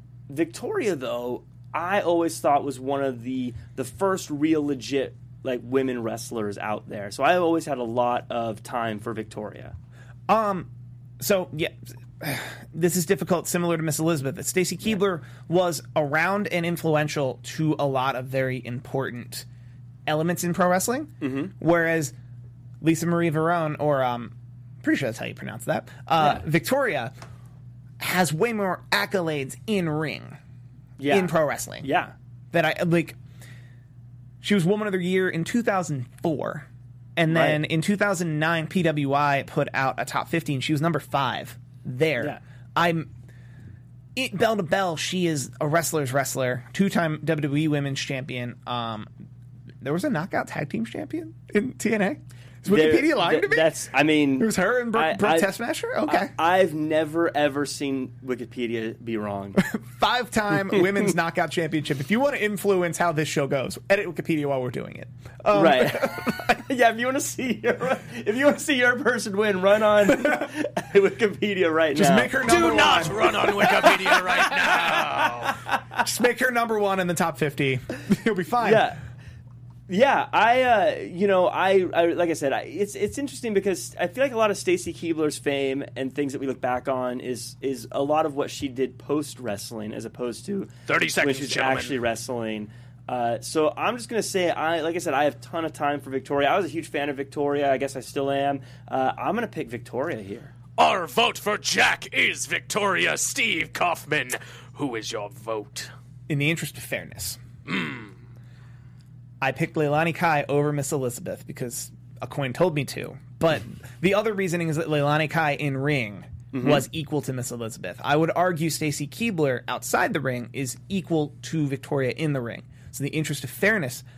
Victoria, though, I always thought was one of the the first real legit like women wrestlers out there. So I always had a lot of time for Victoria. Um, So yeah, this is difficult. Similar to Miss Elizabeth, Stacy Keibler was around and influential to a lot of very important elements in pro wrestling. Mm-hmm. Whereas Lisa Marie Varon, or um, pretty sure that's how you pronounce that, uh, Yeah. Victoria has way more accolades in ring Yeah. in pro wrestling. Yeah. that I like. She was Woman of the Year in 2004, and then Right. in 2009, PWI put out a top 15. She was number five there. Yeah. I'm it, bell to bell. She is a wrestler's wrestler, two-time WWE Women's Champion. Um, there was a knockout tag team champion in TNA. Is There- Wikipedia lying th- to me? That's, I mean, it was her and Brooke, I- Brooke I- Okay, I, have never ever seen Wikipedia be wrong. five-time women's knockout championship. If you want to influence how this show goes, edit Wikipedia while we're doing it. Um, right? yeah. If you want to see your, if you want to see your person win, run on Wikipedia right Just now. make her number Do not run on Wikipedia right now. Just make her number one in the top 50. You'll be fine. Yeah. Yeah, I, uh, you know, I, I, like I said, I, it's it's interesting because I feel like a lot of Stacy Keibler's fame and things that we look back on is is a lot of what she did post wrestling as opposed to 30 seconds, she was gentlemen. actually wrestling. Uh, so I'm just gonna say, I like I said, I have a ton of time for Victoria. I was a huge fan of Victoria. I guess I still am. Uh, I'm gonna pick Victoria here. Our vote for Jack is Victoria Steve Kaufman. Who is your vote? In the interest of fairness, I picked Leilani Kai over Miss Elizabeth because a coin told me to. But the other reasoning is that Leilani Kai in ring mm-hmm. was equal to Miss Elizabeth. I would argue Stacy Keibler outside the ring is equal to Victoria in the ring. So, in the interest of fairness,